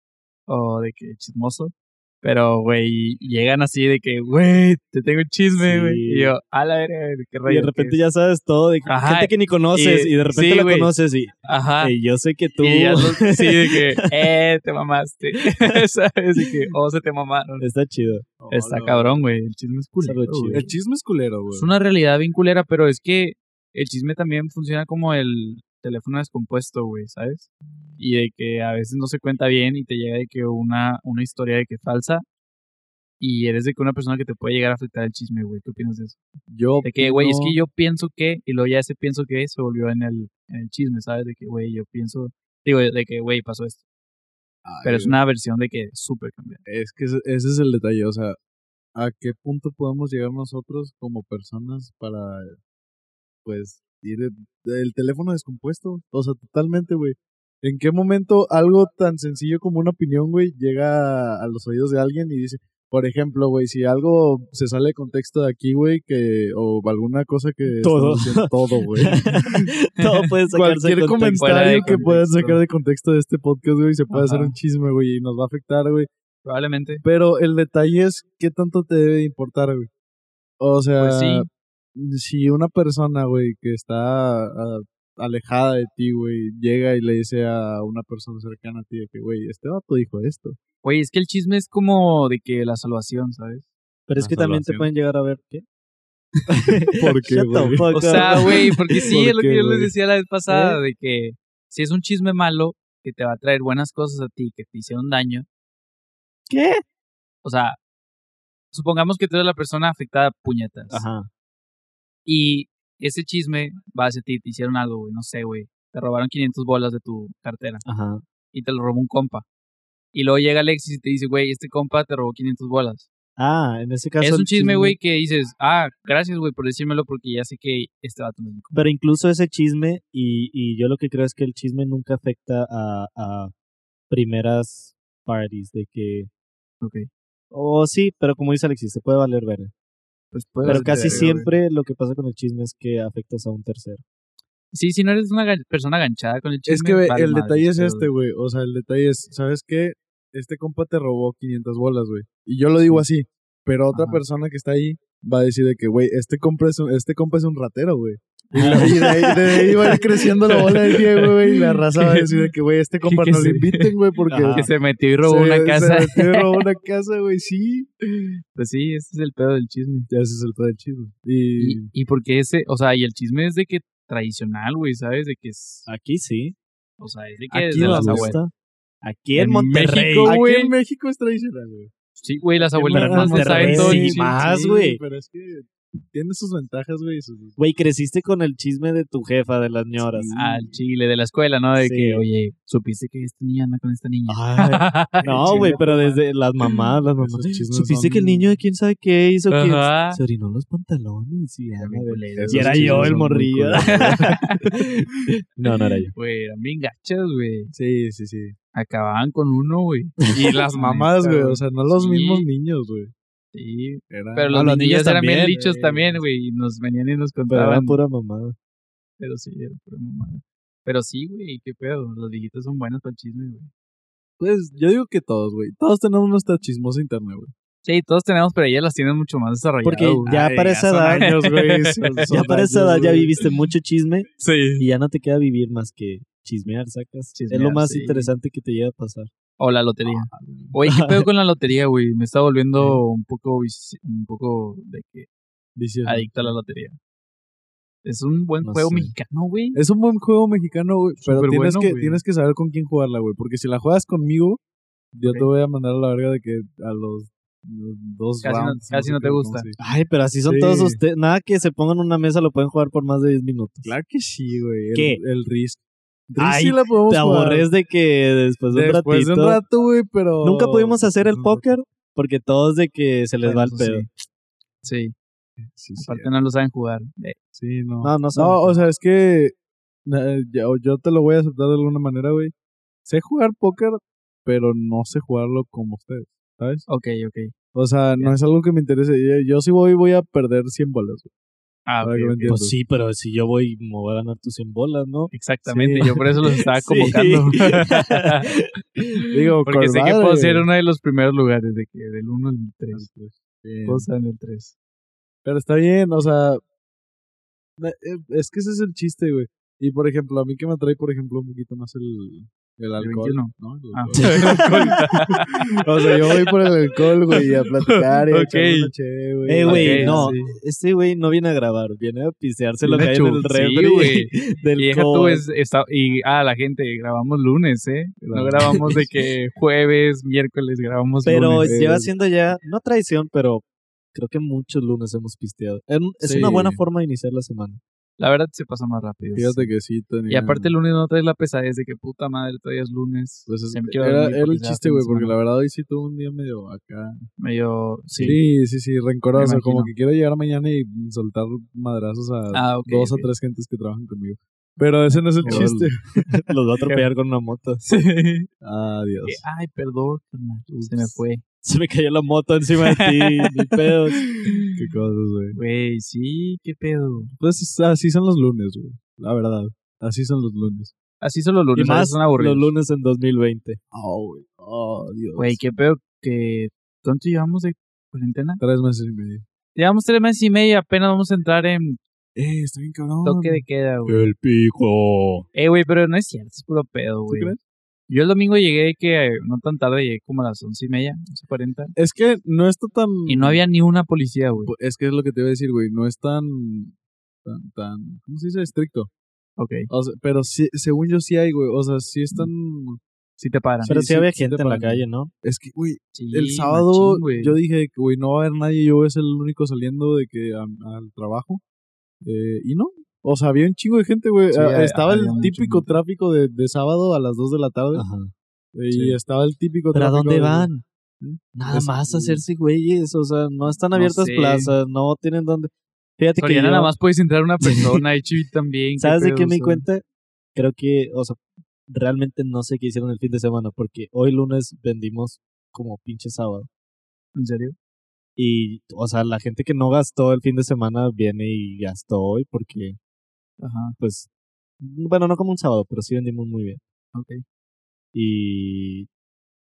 o de que chismoso. Pero, güey, llegan así de que, güey, te tengo un chisme, Sí. güey. Y yo, a la verga, qué Y rayo. de repente ya sabes todo de Ajá, gente que ni conoces y, y- de repente sí, la güey. conoces y, Ajá. "Ey, yo sé que tú Y ya lo- sí, de que, eh, te mamaste. ¿Sabes? De que, oh, se te mamaron. está chido. No, Está no. cabrón, güey. El chisme es culero. Algo chido. güey. El chisme es culero, güey. Es una realidad bien culera, pero es que el chisme también funciona como el, teléfono descompuesto, güey, ¿sabes? Y de que a veces no se cuenta bien y te llega de que una, una historia de que falsa y eres de que una persona que te puede llegar a afectar el chisme, güey. ¿Qué opinas de eso? Yo. De que, güey, es opino- que yo pienso que, y luego ya ese pienso que se volvió en el, en el chisme, ¿sabes? De que, güey, yo pienso, digo, de que, güey, pasó esto. Ay, Pero es una versión de que súper cambiada. Es que ese ese es el detalle, o sea, ¿a qué punto podemos llegar nosotros como personas para, pues, ir de- el teléfono descompuesto? O sea, totalmente, güey. ¿En qué momento algo tan sencillo como una opinión, güey, llega a, a los oídos de alguien y dice, por ejemplo, güey, si algo se sale de contexto de aquí, güey, que, o alguna cosa que... Todo. estamos diciendo, Todo, güey. Todo puede sacarse de Cualquier contexto. Fuera de comentario que puedas contexto. sacar de contexto de este podcast, güey, se puede hacer Ajá. un chisme, güey, y nos va a afectar, güey. Probablemente. Pero el detalle es qué tanto te debe de importar, güey. O sea, Pues sí. si una persona, güey, que está ah, alejada de ti, güey, llega y le dice a una persona cercana a ti de que, güey, este vato dijo esto. Güey, es que el chisme es como de que la salvación, ¿sabes? Pero es que también te Salvación. pueden llegar a ver. ¿Qué? ¿Por qué, Shut the güey? fuck O up. sea, güey, porque sí, ¿Por es lo que qué, yo les güey? decía la vez pasada, de que si es un chisme malo, que te va a traer buenas cosas a ti, que te hicieron daño, ¿Qué? o sea, supongamos que tú eres la persona afectada puñetas. Ajá. Y ese chisme va hacia ti, te hicieron algo, güey, no sé, güey. Te robaron 500 bolas de tu cartera Ajá. y te lo robó un compa. Y luego llega Alexis y te dice, güey, este compa te robó 500 bolas. Ah, en ese caso. es el un chisme, güey, que dices, ah, gracias, güey, por decírmelo porque ya sé que este vato no es mi compa. Pero incluso ese chisme, y, y yo lo que creo es que el chisme nunca afecta a, a primeras parties de que. Ok. Oh, sí, pero como dice Alexis, se puede valer ver. Pues puede Pero ser. casi verga, siempre lo que pasa con el chisme es que afectas a un tercero. Sí, si no eres una gan- persona ganchada con el chisme. es que ve, vale el madre, detalle es pero- este, güey. O sea, el detalle es, ¿sabes qué? Este compa te robó 500 bolas, güey. Y yo lo digo así, pero otra Ajá. persona que está ahí va a decir de que, güey, este compa es un, este compa es un ratero, güey. Y, la- y de, ahí, de ahí va a ir creciendo la bola de nieve, güey. Y la raza va a decir de que, güey, este compa que no lo se- inviten, güey, porque Ajá. Que se metió y robó se- una se casa. metió y robó una casa, güey, sí. Pues sí, ese es el pedo del chisme. Ya ese es el pedo del chisme. Y, Y, y porque ese, o sea, y el chisme es de que tradicional, güey, ¿sabes? De que es, Aquí sí. o sea, es de que Aquí desde nos las abuelas. gusta. Aquí en, En Monterrey. México, aquí güey. en México es tradicional, güey. Sí, güey, las abuelitas Monterrey, no saben todo. sí, el chisme. más, Sí, güey. Pero es que tiene sus ventajas, güey, y sus Güey, creciste con el chisme de tu jefa, de las ñoras. Al chile de la escuela, ¿no? De Sí. que, oye, supiste que este niño anda con esta niña. Ay, no, chinga güey, tu pero desde las mamás, las mamás. Esos chismes ¿Supiste que el son- niño de quién sabe qué hizo? Que Ajá. se orinó los pantalones y ya, Bien la verdad. culeros, Esos Y era chismes yo el son muy morrillo. no, no era yo. Güey, eran bien gachas, güey. Sí, sí, sí. Acababan con uno, güey. Y las mamás, güey. O sea, no los Sí. mismos niños, güey. Sí, Era- pero Ah, los, los niños, niños eran bien también, eh. lichos güey. también, güey. Y nos venían y nos Pero pues era contaban. pura mamada. Pero sí, era pura mamada. Pero sí, güey, qué pedo. Los viejitos son buenos para el chisme, güey. Pues yo digo que todos, güey. Todos tenemos nuestra chismosa interna, güey. Sí, todos tenemos, pero ellas las tienen mucho más desarrolladas. Porque güey. ya Ay, para esa son edad, años, güey, son- ya son para esa años, edad ya güey. viviste mucho chisme Sí. y ya no te queda vivir más que chismear, sacas. es lo Chismear, más sí. interesante que te llega a pasar. O la lotería. Ah, Oye, ¿qué pedo con la lotería, güey? Me está volviendo un poco, vici- un poco de que Vicioso. adicto a la lotería. Es un buen No juego sé. mexicano, güey. Es un buen juego mexicano, güey. Pero Súper tienes, bueno, que, güey. tienes que saber con quién jugarla, güey. Porque si la juegas conmigo, yo Ok. te voy a mandar a la verga de que a los los dos Casi no- rounds, casi sé no te cómo gusta. se- Ay, pero así son Sí. todos ustedes. Nada que se pongan una mesa lo pueden jugar por más de 10 minutos. Claro que sí, güey. El, ¿Qué? El Risk. Risk Ay, sí la podemos Te jugar aborres de que después de un Después de ratito. un rato, güey, pero... Nunca pudimos hacer el Después de un rato. póker porque todos de que se les va el Eso pedo. Pues Sí, Sí, Ah, Sí, sí, aparte no lo saben jugar. Eh, sí, no. No, no son. No, o sea, es que eh, yo, yo te lo voy a aceptar de alguna manera, güey. Sé jugar póker, pero no sé jugarlo como ustedes, ¿sabes? Ok, ok. O sea, no es algo que me interese. Yo, yo si voy, voy a perder 100 bolas. güey. Ah, Ahora ok, que lo ok. entiendo. Pues sí, pero si yo voy, me voy a ganar tus 100 bolas, ¿no? Exactamente, Sí. yo por eso los estaba Sí. convocando. Digo, Porque con sé que madre, puedo ser güey. uno de los primeros lugares, de que del 1 al 3. Bien. Puedo estar en el 3. Pero está bien, o sea... na- eh, Es que ese es el chiste, güey. Y, por ejemplo, a mí que me atrae, por ejemplo, un poquito más el, El alcohol. 21. ¿no? El Ah, alcohol. o sea, yo voy por el alcohol, güey, a platicar y a echarme Ok. una che, güey. Eh, güey, Ok, no. sí. Este güey no viene a grabar, viene a pisearse lo que Viene hay a en el chupar, sí, refri güey. del Y deja tú, cover. es- está- y, ah, la gente, grabamos lunes, ¿eh? No Claro. grabamos de que jueves, miércoles, grabamos Pero lunes. lunes. lleva Eh, siendo ya, no traición, pero creo que muchos lunes hemos pisteado. Es- Es una Sí. buena forma de iniciar la semana. La verdad se pasa más rápido. Fíjate que sí tenía... Y aparte el lunes no traes la pesadez de que puta madre, todavía es lunes. Pues es- Ya me quiero era, dormir era porque el ya chiste, fin de güey, porque la semana. verdad hoy sí tuve un día medio acá. Medio... Sí. Sí, sí, sí, rencoroso. Me Como imagino. que quiero llegar mañana y soltar madrazos a Ah, ok. dos ok. o tres gentes que trabajan conmigo. Pero ese no es el Órale. chiste. Los va a atropellar con una moto. Sí. Que, Adiós. Ay, perdón, carnal, se me Ups. fue. Se me cayó la moto encima de ti, ni pedos. Qué cosas, güey. Güey, sí, qué pedo. Pues es- así son los lunes, güey. La verdad. Así son los lunes. Así son los Y lunes, a veces más son aburridos. los lunes en 2020. Oh, güey. Oh, Dios. Güey, qué pedo que... ¿Cuánto llevamos de cuarentena? Tres meses y medio. Llevamos tres meses y medio y apenas vamos a entrar en Eh, está bien cabrón. toque de queda, güey. El pico. Eh, güey, pero no es cierto, es puro pedo, güey. crees? Yo el domingo llegué de que eh, no tan tarde, llegué como a las once y media, once cuarenta. Es que no está tan... Y no había ni una policía, güey. Pues Es que es lo que te iba a decir, güey. No es tan... Tan, tan... ¿Cómo se dice? Estricto. Ok, O sea, pero sí, según yo sí hay, güey. O sea, sí están... sí te paran. Pero Sí, sí, sí, había sí te gente en la paran. calle, ¿no? Es que, güey, Sí, el sábado machín, güey. yo dije, que, güey, no va a haber nadie. Yo voy a ser el único saliendo de que a- al trabajo. Eh, y no. O sea, había un chingo de gente, güey. Sí, Ah, hay- estaba el había mucho típico mundo. tráfico de, de sábado a las 2 de la tarde. Ajá. eh, sí. Y estaba el típico ¿Pero a tráfico. dónde de- van? ¿Eh? Nada Es- más hacerse güeyes, o sea, no están No abiertas sé. plazas, no tienen dónde. Fíjate que yo, Soriana nada más puedes entrar una persona, y Chibi también. ¿sabes de pedo, qué me di o sea? cuenta? Creo que, o sea, realmente no sé qué hicieron el fin de semana, porque hoy lunes vendimos como pinche sábado. ¿En serio? Y, o sea, la gente que no gastó el fin de semana viene y gastó hoy porque, Ajá, pues, bueno, no como un sábado, pero sí vendimos muy bien. ok. Y...